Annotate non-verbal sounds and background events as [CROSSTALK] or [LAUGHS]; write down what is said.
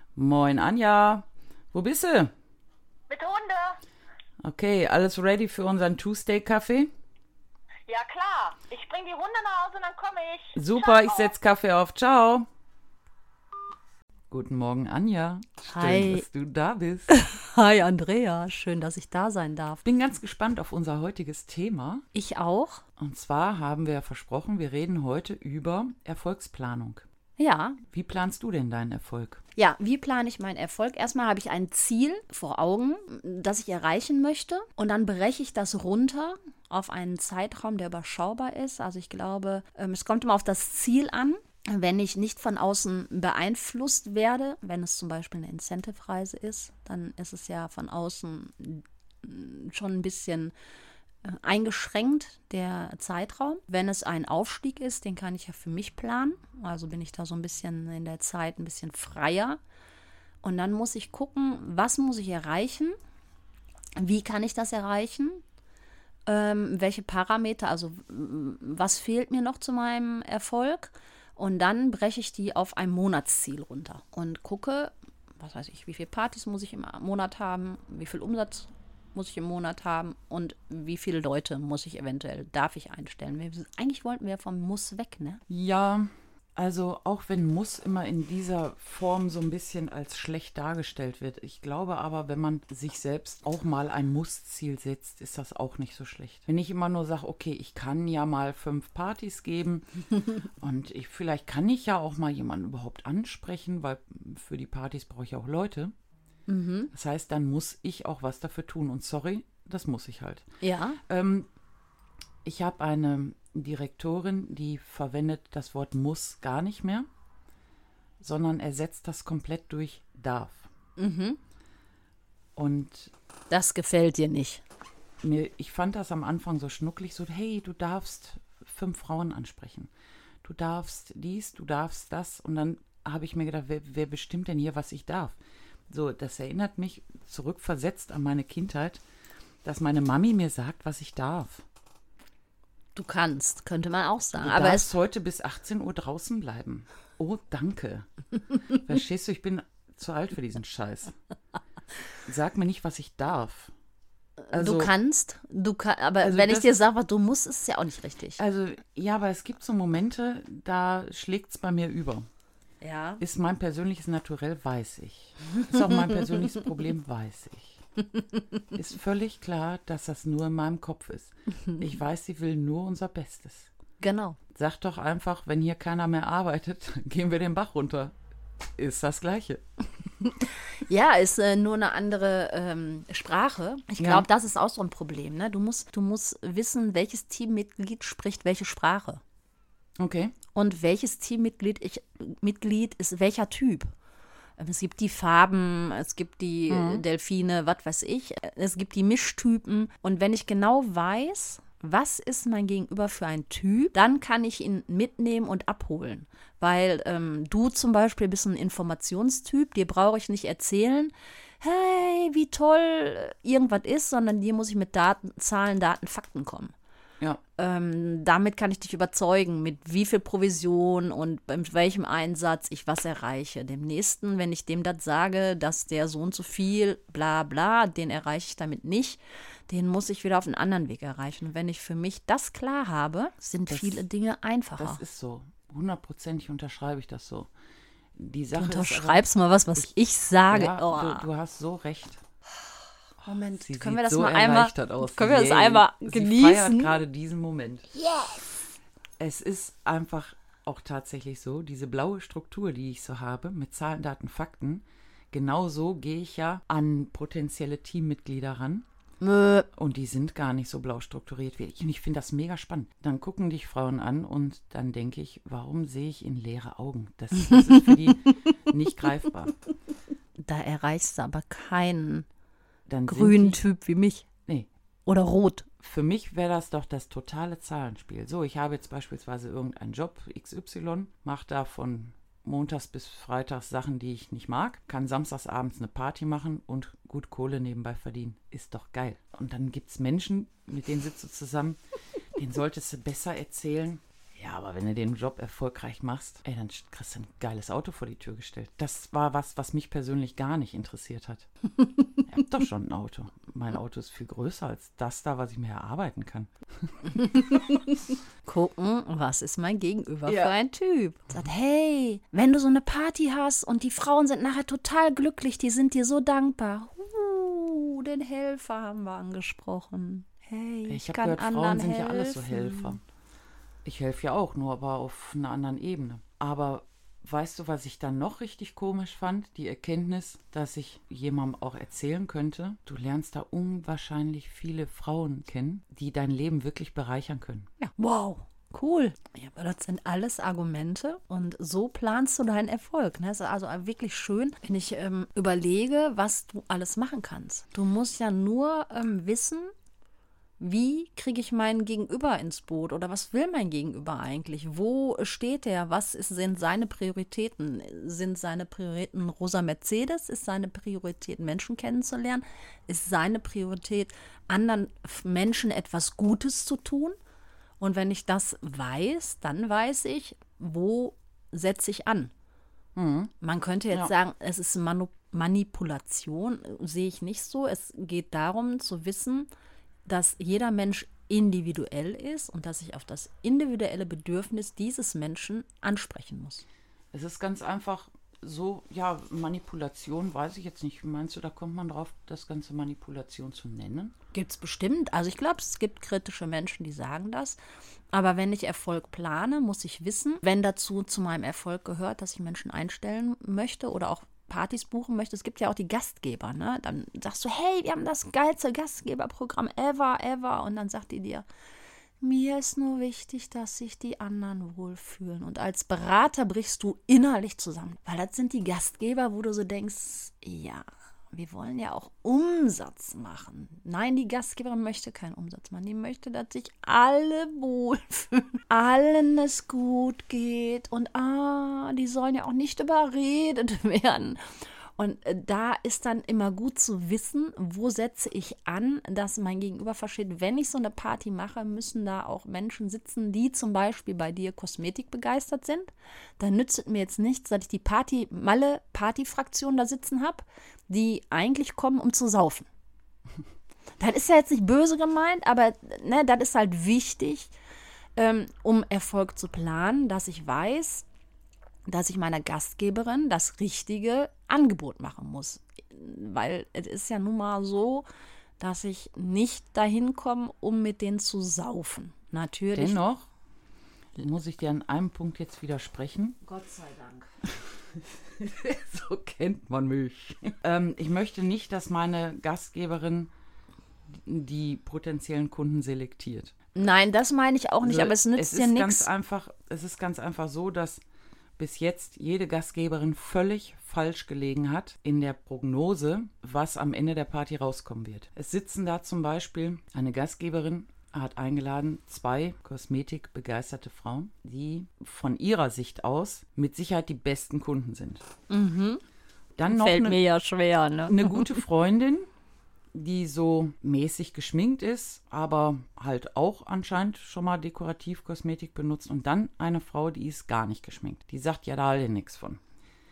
Moin, Anja. Wo bist du? Mit Hunde. Okay, alles ready für unseren Tuesday-Kaffee? Ja, klar. Ich bring die Hunde nach Hause und dann komme ich. Super, Ciao. ich setz Kaffee auf. Ciao. Guten Morgen, Anja. Schön, Hi. dass du da bist. [LAUGHS] Hi Andrea, schön, dass ich da sein darf. Bin ganz gespannt auf unser heutiges Thema. Ich auch. Und zwar haben wir ja versprochen, wir reden heute über Erfolgsplanung. Ja. Wie planst du denn deinen Erfolg? Ja, wie plane ich meinen Erfolg? Erstmal habe ich ein Ziel vor Augen, das ich erreichen möchte. Und dann breche ich das runter auf einen Zeitraum, der überschaubar ist. Also ich glaube, ähm, es kommt immer auf das Ziel an. Wenn ich nicht von außen beeinflusst werde, wenn es zum Beispiel eine Incentive-Reise ist, dann ist es ja von außen mm, schon ein bisschen eingeschränkt, der Zeitraum. Wenn es ein Aufstieg ist, den kann ich ja für mich planen. Also bin ich da so ein bisschen in der Zeit ein bisschen freier. Und dann muss ich gucken, was muss ich erreichen? Wie kann ich das erreichen? Ähm, welche Parameter, also was fehlt mir noch zu meinem Erfolg? Und dann breche ich die auf ein Monatsziel runter und gucke, was weiß ich, wie viele Partys muss ich im Monat haben, wie viel Umsatz muss ich im Monat haben und wie viele Leute muss ich eventuell, darf ich einstellen. Wir, eigentlich wollten wir vom Muss weg, ne? Ja, also auch wenn Muss immer in dieser Form so ein bisschen als schlecht dargestellt wird. Ich glaube aber, wenn man sich selbst auch mal ein Muss-Ziel setzt, ist das auch nicht so schlecht. Wenn ich immer nur sage, okay, ich kann ja mal fünf Partys geben [LAUGHS] und ich, vielleicht kann ich ja auch mal jemanden überhaupt ansprechen, weil für die Partys brauche ich auch Leute. Das heißt, dann muss ich auch was dafür tun. Und sorry, das muss ich halt. Ja. Ähm, ich habe eine Direktorin, die verwendet das Wort muss gar nicht mehr, sondern ersetzt das komplett durch darf. Und Das gefällt dir nicht. mir, ich fand das am Anfang so schnucklig, so, hey, du darfst fünf Frauen ansprechen. Du darfst dies, du darfst das. Und dann habe ich mir gedacht, wer, wer bestimmt denn hier, was ich darf? So, das erinnert mich zurückversetzt an meine Kindheit, dass meine Mami mir sagt, was ich darf. Du kannst, könnte man auch sagen. Du Aber darfst es, heute bis 18 Uhr draußen bleiben. Oh, danke. [LAUGHS] Verstehst du, ich bin zu alt für diesen Scheiß. Sag mir nicht, was ich darf. Also, du kannst, du kann, aber also wenn ich das- dir sage, was du musst, ist es ja auch nicht richtig. Also, ja, aber es gibt so Momente, da schlägt es bei mir über. Ja. Ist mein persönliches Naturell, weiß ich. Ist auch mein persönliches Problem, weiß ich. Ist völlig klar, dass das nur in meinem Kopf ist. Ich weiß, sie will nur unser Bestes. Genau. Sag doch einfach, wenn hier keiner mehr arbeitet, [LAUGHS] gehen wir den Bach runter. Ist das Gleiche. Ja, ist äh, nur eine andere ähm, Sprache. Ich Ja. glaube, das ist auch so ein Problem. Ne? Du, musst, du musst wissen, welches Teammitglied spricht welche Sprache. Okay. Und welches Teammitglied ich, Mitglied ist welcher Typ. Ähm, Es gibt die Farben, es gibt die äh, Delfine, was weiß ich. Es gibt die Mischtypen. Und wenn ich genau weiß, was ist mein Gegenüber für ein Typ, dann kann ich ihn mitnehmen und abholen. Weil ähm, du zum Beispiel bist ein Informationstyp, dir brauche ich nicht erzählen, hey, wie toll irgendwas ist, sondern dir muss ich mit Daten, Zahlen, Daten, Fakten kommen Ja. ähm, damit kann ich dich überzeugen, mit wie viel Provision und mit welchem Einsatz ich was erreiche. Dem nächsten, wenn ich dem das sage, dass der so und so viel, bla bla, den erreiche ich damit nicht, den muss ich wieder auf einen anderen Weg erreichen. Und wenn ich für mich das klar habe, sind viele Dinge einfacher. Das ist so. Hundertprozentig unterschreibe ich das so. Die du Sache unterschreibst mal was, was ich sage. ist aber, ja, oh, du, du hast so recht. Moment, Sie können wir das so mal einmal, aus. können wir das einmal Sie feiert genießen? gerade diesen Moment. Es ist einfach auch tatsächlich so, diese blaue Struktur, die ich so habe, mit Zahlen, Daten, Fakten, genauso gehe ich ja an potenzielle Teammitglieder ran. Mö, Und die sind gar nicht so blau strukturiert wie ich. Und ich finde das mega spannend. Dann gucken dich Frauen an und dann denke ich, warum sehe ich in leere Augen? Das, das ist für die [LAUGHS] nicht greifbar. da erreichst du aber keinen Dann grünen Typ wie mich. Nee, Oder rot. für mich wäre das doch das totale Zahlenspiel. So, ich habe jetzt beispielsweise irgendeinen Job XY, mache da von montags bis freitags Sachen, die ich nicht mag, kann samstags abends eine Party machen und gut Kohle nebenbei verdienen. Ist doch geil. Und dann gibt es Menschen, mit denen sitzt du zusammen, denen solltest du besser erzählen, Ja, aber wenn du den Job erfolgreich machst, ey, dann kriegst du ein geiles Auto vor die Tür gestellt. Das war was, was mich persönlich gar nicht interessiert hat. [LAUGHS] ich hab doch schon ein Auto. Mein Auto ist viel größer als das da, was ich mir erarbeiten kann. [LAUGHS] Gucken, was ist mein Gegenüber Ja. für ein Typ. Sagt, hey, wenn du so eine Party hast und die Frauen sind nachher total glücklich, die sind dir so dankbar. Uh, den Helfer haben wir angesprochen. Hey, ich, Ich habe kann gehört, anderen Frauen sind helfen. ja alles so Helfer. Ich helfe ja auch, nur aber auf einer anderen Ebene. Aber weißt du, was ich dann noch richtig komisch fand? Die Erkenntnis, dass ich jemandem auch erzählen könnte, du lernst da unwahrscheinlich viele Frauen kennen, die dein Leben wirklich bereichern können. Ja, wow. Cool. Ja, aber das sind alles Argumente und so planst du deinen Erfolg. Ne? Es ist also wirklich schön, wenn ich ähm, überlege, was du alles machen kannst. Du musst ja nur ähm, wissen, wie kriege ich meinen Gegenüber ins Boot oder was will mein Gegenüber eigentlich? Wo steht er? Was ist, sind seine Prioritäten? Sind seine Prioritäten Rosa Mercedes? Ist seine Priorität, Menschen kennenzulernen? Ist seine Priorität, anderen Menschen etwas Gutes zu tun? Und wenn ich das weiß, dann weiß ich, wo setze ich an. Man könnte jetzt Ja. sagen, es ist Manu Manipulation, sehe ich nicht so. Es geht darum zu wissen, dass jeder Mensch individuell ist und dass ich auf das individuelle Bedürfnis dieses Menschen ansprechen muss. Es ist ganz einfach so, ja, Manipulation, weiß ich jetzt nicht. Meinst du, da kommt man drauf, das Ganze Manipulation zu nennen? Gibt es bestimmt. Also ich glaube, es gibt kritische Menschen, die sagen das. Aber wenn ich Erfolg plane, muss ich wissen, wenn dazu zu meinem Erfolg gehört, dass ich Menschen einstellen möchte oder auch Partys buchen möchte. Es gibt ja auch die Gastgeber, ne? Dann sagst du, hey, wir haben das geilste Gastgeberprogramm ever, ever. Und dann sagt die dir, mir ist nur wichtig, dass sich die anderen wohlfühlen. Und als Berater brichst du innerlich zusammen. Weil das sind die Gastgeber, wo du so denkst, ja, wir wollen ja auch Umsatz machen. Nein, die Gastgeberin möchte keinen Umsatz machen. Die möchte, dass sich alle wohlfühlen, [LAUGHS] allen es gut geht und ah, die sollen ja auch nicht überredet [LAUGHS] werden. Und äh, da ist dann immer gut zu wissen, wo setze ich an, dass mein Gegenüber versteht, wenn ich so eine Party mache, müssen da auch Menschen sitzen, die zum Beispiel bei dir Kosmetik begeistert sind. Dann nützt es mir jetzt nichts, dass ich die Party, Malle Partyfraktion da sitzen habe, die eigentlich kommen, um zu saufen. [LAUGHS] Das ist ja jetzt nicht böse gemeint, aber ne, das ist halt wichtig, ähm, um Erfolg zu planen, dass ich weiß, dass ich meiner Gastgeberin das richtige Angebot machen muss. Weil es ist ja nun mal so, dass ich nicht dahin komme, um mit denen zu saufen. Natürlich. Dennoch muss ich dir an einem Punkt jetzt widersprechen. Gott sei Dank. [LAUGHS] so kennt man mich. ähm, ich möchte nicht, dass meine Gastgeberin die potenziellen Kunden selektiert. Nein, das meine ich auch nicht, Also, aber es nützt es ist nichts. ganz einfach, es ist ganz einfach so, dass bis jetzt jede Gastgeberin völlig falsch gelegen hat in der Prognose, was am Ende der Party rauskommen wird. Es sitzen da zum Beispiel eine Gastgeberin hat eingeladen zwei kosmetikbegeisterte Frauen, die von ihrer Sicht aus mit Sicherheit die besten Kunden sind. Dann noch Fällt eine, mir ja schwer, ne? eine gute Freundin, die so mäßig geschminkt ist, aber halt auch anscheinend schon mal dekorativ Kosmetik benutzt. Und dann eine Frau, die ist gar nicht geschminkt. Die sagt ja da alle nichts von.